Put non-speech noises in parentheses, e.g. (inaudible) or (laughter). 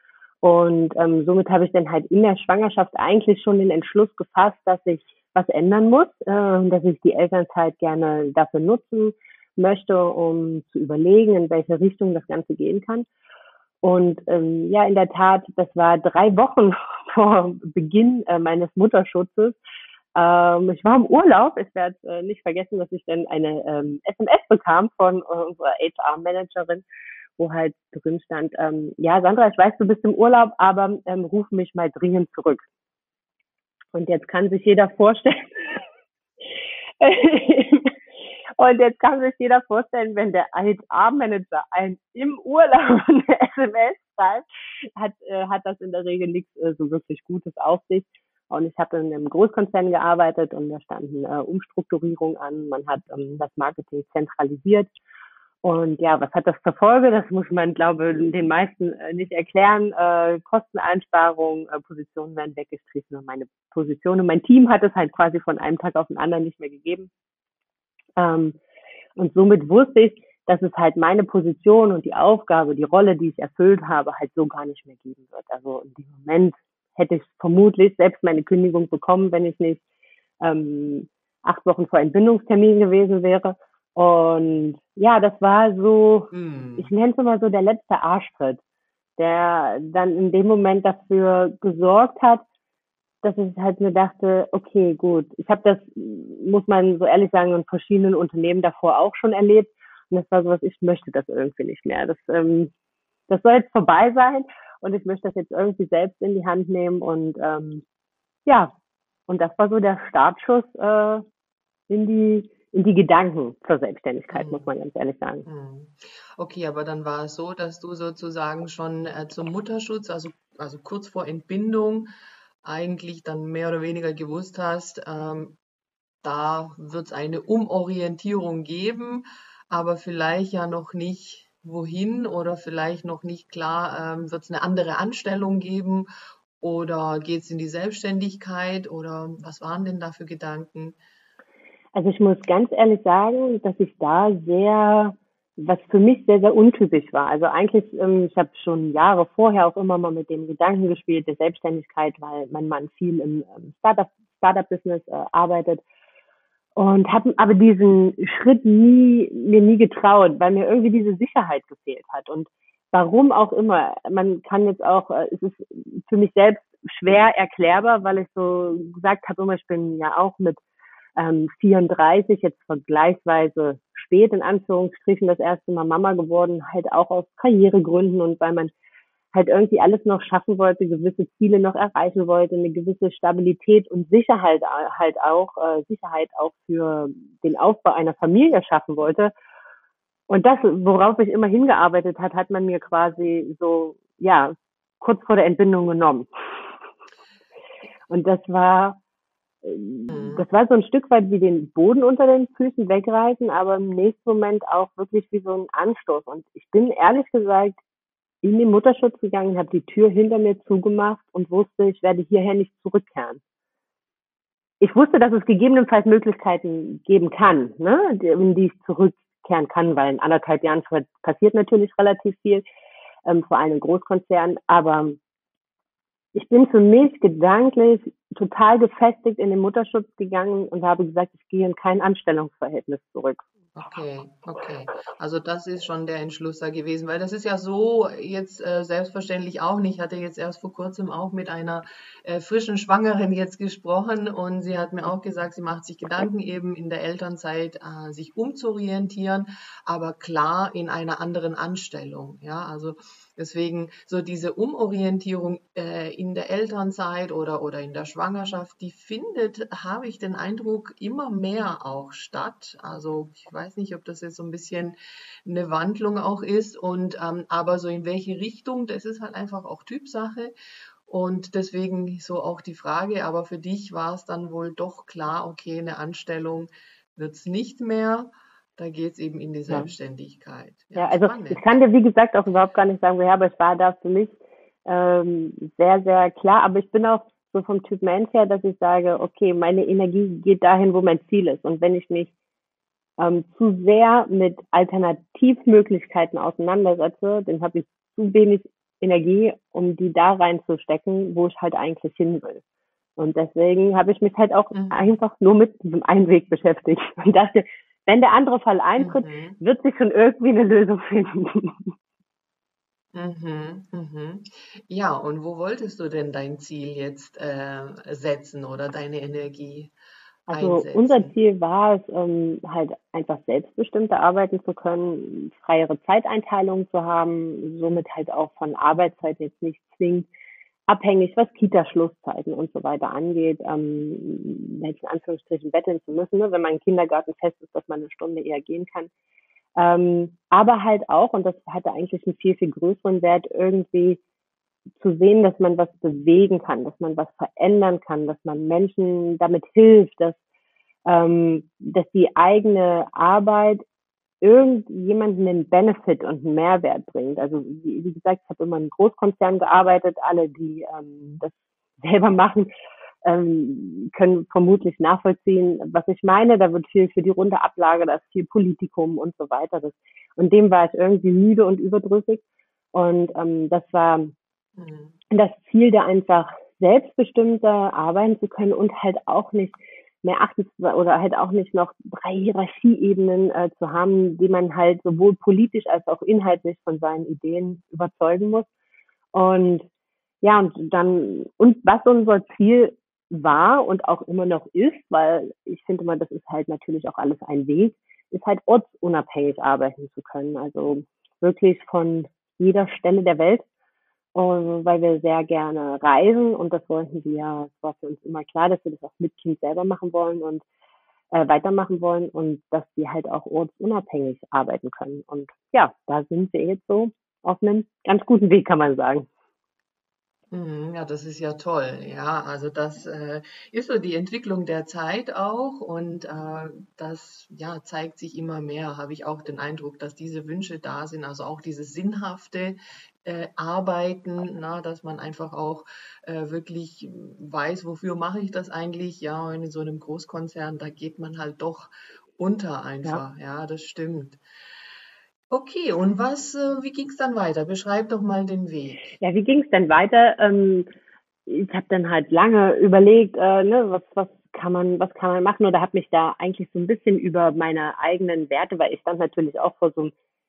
Und ähm, somit habe ich dann halt in der Schwangerschaft eigentlich schon den Entschluss gefasst, dass ich was ändern muss, äh, dass ich die Elternzeit gerne dafür nutzen möchte, um zu überlegen, in welche Richtung das Ganze gehen kann. Und ähm, ja, in der Tat, das war drei Wochen (laughs) vor Beginn äh, meines Mutterschutzes, ähm, ich war im Urlaub. Ich werde äh, nicht vergessen, dass ich dann eine ähm, SMS bekam von äh, unserer HR-Managerin, wo halt drin stand, ähm, ja, Sandra, ich weiß, du bist im Urlaub, aber ähm, ruf mich mal dringend zurück. Und jetzt kann sich jeder vorstellen, (laughs) und jetzt kann sich jeder vorstellen, wenn der HR-Manager ein im Urlaub (laughs) eine SMS schreibt, hat, äh, hat das in der Regel nichts äh, so wirklich Gutes auf sich. Und ich habe in einem Großkonzern gearbeitet und da standen äh, Umstrukturierungen an. Man hat ähm, das Marketing zentralisiert. Und ja, was hat das zur Folge? Das muss man, glaube ich, den meisten äh, nicht erklären. Äh, Kosteneinsparungen, äh, Positionen werden weggestrichen und meine Position und mein Team hat es halt quasi von einem Tag auf den anderen nicht mehr gegeben. Ähm, und somit wusste ich, dass es halt meine Position und die Aufgabe, die Rolle, die ich erfüllt habe, halt so gar nicht mehr geben wird. Also in dem Moment hätte ich vermutlich selbst meine Kündigung bekommen, wenn ich nicht ähm, acht Wochen vor Entbindungstermin gewesen wäre. Und ja, das war so, mm. ich nenne es mal so der letzte Arschtritt, der dann in dem Moment dafür gesorgt hat, dass ich halt mir dachte, okay, gut, ich habe das, muss man so ehrlich sagen, in verschiedenen Unternehmen davor auch schon erlebt. Und das war so was, ich möchte das irgendwie nicht mehr. Das, ähm, das soll jetzt vorbei sein und ich möchte das jetzt irgendwie selbst in die Hand nehmen und ähm, ja, und das war so der Startschuss äh, in die in die Gedanken zur Selbstständigkeit, mhm. muss man ganz ehrlich sagen. Mhm. Okay, aber dann war es so, dass du sozusagen schon äh, zum Mutterschutz, also, also kurz vor Entbindung, eigentlich dann mehr oder weniger gewusst hast, ähm, da wird es eine Umorientierung geben, aber vielleicht ja noch nicht wohin oder vielleicht noch nicht klar, ähm, wird es eine andere Anstellung geben oder geht es in die Selbstständigkeit oder was waren denn da für Gedanken? Also ich muss ganz ehrlich sagen, dass ich da sehr, was für mich sehr, sehr untypisch war. Also eigentlich, ähm, ich habe schon Jahre vorher auch immer mal mit dem Gedanken gespielt, der Selbstständigkeit, weil mein Mann viel im ähm, Startup, Startup-Business äh, arbeitet und habe aber diesen Schritt nie mir nie getraut, weil mir irgendwie diese Sicherheit gefehlt hat und warum auch immer. Man kann jetzt auch, äh, es ist für mich selbst schwer erklärbar, weil ich so gesagt habe, immer ich bin ja auch mit ähm, 34 jetzt vergleichsweise spät in Anführungsstrichen das erste Mal Mama geworden, halt auch aus Karrieregründen und weil man halt irgendwie alles noch schaffen wollte, gewisse Ziele noch erreichen wollte, eine gewisse Stabilität und Sicherheit halt auch, äh, Sicherheit auch für den Aufbau einer Familie schaffen wollte. Und das, worauf ich immer hingearbeitet hat, hat man mir quasi so, ja, kurz vor der Entbindung genommen. Und das war Mhm. das war so ein Stück weit wie den Boden unter den Füßen wegreißen, aber im nächsten Moment auch wirklich wie so ein Anstoß. Und ich bin ehrlich gesagt in den Mutterschutz gegangen, habe die Tür hinter mir zugemacht und wusste, ich werde hierher nicht zurückkehren. Ich wusste, dass es gegebenenfalls Möglichkeiten geben kann, ne, in die ich zurückkehren kann, weil in anderthalb Jahren passiert natürlich relativ viel, ähm, vor allem in Großkonzernen. Aber ich bin für mich gedanklich total gefestigt in den Mutterschutz gegangen und habe gesagt, ich gehe in kein Anstellungsverhältnis zurück. Okay, okay. Also das ist schon der Entschluss da gewesen, weil das ist ja so jetzt äh, selbstverständlich auch nicht. Ich hatte jetzt erst vor kurzem auch mit einer äh, frischen Schwangeren jetzt gesprochen und sie hat mir auch gesagt, sie macht sich Gedanken eben in der Elternzeit äh, sich umzuorientieren, aber klar in einer anderen Anstellung. Ja, also Deswegen so diese Umorientierung äh, in der Elternzeit oder, oder in der Schwangerschaft, die findet, habe ich den Eindruck, immer mehr auch statt. Also ich weiß nicht, ob das jetzt so ein bisschen eine Wandlung auch ist und ähm, aber so in welche Richtung, das ist halt einfach auch Typsache. Und deswegen so auch die Frage, aber für dich war es dann wohl doch klar, okay, eine Anstellung wird es nicht mehr. Da geht es eben in die Selbstständigkeit. Ja, ja also spannend. ich kann dir, wie gesagt, auch überhaupt gar nicht sagen, woher, aber es war da für mich ähm, sehr, sehr klar. Aber ich bin auch so vom Typ Mensch her, dass ich sage, okay, meine Energie geht dahin, wo mein Ziel ist. Und wenn ich mich ähm, zu sehr mit Alternativmöglichkeiten auseinandersetze, dann habe ich zu wenig Energie, um die da reinzustecken, wo ich halt eigentlich hin will. Und deswegen habe ich mich halt auch mhm. einfach nur mit diesem Einweg beschäftigt und dachte, wenn der andere Fall eintritt, mhm. wird sich schon irgendwie eine Lösung finden. (laughs) Mhm, mhm. Ja, und wo wolltest du denn dein Ziel jetzt äh, setzen oder deine Energie also einsetzen? unser Ziel war es, ähm, halt einfach selbstbestimmter arbeiten zu können, freiere Zeiteinteilung zu haben, somit halt auch von Arbeitszeit jetzt nicht zwingend abhängig, was Kita-Schlusszeiten und so weiter angeht, ähm, in Anführungsstrichen betteln zu müssen, ne, wenn man im Kindergarten fest ist, dass man eine Stunde eher gehen kann. Ähm, aber halt auch, und das hatte eigentlich einen viel, viel größeren Wert, irgendwie zu sehen, dass man was bewegen kann, dass man was verändern kann, dass man Menschen damit hilft, dass, ähm, dass die eigene Arbeit irgendjemanden einen Benefit und einen Mehrwert bringt. Also wie, wie gesagt, ich habe immer in Großkonzernen gearbeitet. Alle, die ähm, das (laughs) selber machen, ähm, können vermutlich nachvollziehen, was ich meine. Da wird viel für die runde Ablage, da ist viel Politikum und so weiter. Das, und dem war ich irgendwie müde und überdrüssig. Und ähm, das war mhm. das Ziel, da einfach selbstbestimmter arbeiten zu können und halt auch nicht mehr achten oder halt auch nicht noch drei Hierarchieebenen äh, zu haben, die man halt sowohl politisch als auch inhaltlich von seinen Ideen überzeugen muss. Und ja, und dann, und was unser Ziel war und auch immer noch ist, weil ich finde mal, das ist halt natürlich auch alles ein Weg, ist halt ortsunabhängig arbeiten zu können. Also wirklich von jeder Stelle der Welt und weil wir sehr gerne reisen und das wollten wir, es war für uns immer klar, dass wir das auch mit Kind selber machen wollen und äh, weitermachen wollen und dass wir halt auch ortsunabhängig arbeiten können. Und ja, da sind wir jetzt so auf einem ganz guten Weg, kann man sagen. Mhm, ja, das ist ja toll. Ja, also das äh, ist so die Entwicklung der Zeit auch und äh, das ja zeigt sich immer mehr, habe ich auch den Eindruck, dass diese Wünsche da sind, also auch dieses sinnhafte äh, Arbeiten, na, dass man einfach auch äh, wirklich weiß, wofür mache ich das eigentlich? Ja, und in so einem Großkonzern, da geht man halt doch unter einfach. Ja, ja das stimmt. Okay, und was, äh, wie ging es dann weiter? Beschreib doch mal den Weg. Ja, wie ging es dann weiter? Ähm, ich habe dann halt lange überlegt, äh, ne, was, was kann man, was kann man machen? Oder habe mich da eigentlich so ein bisschen über meine eigenen Werte, weil ich stand natürlich auch vor so einem,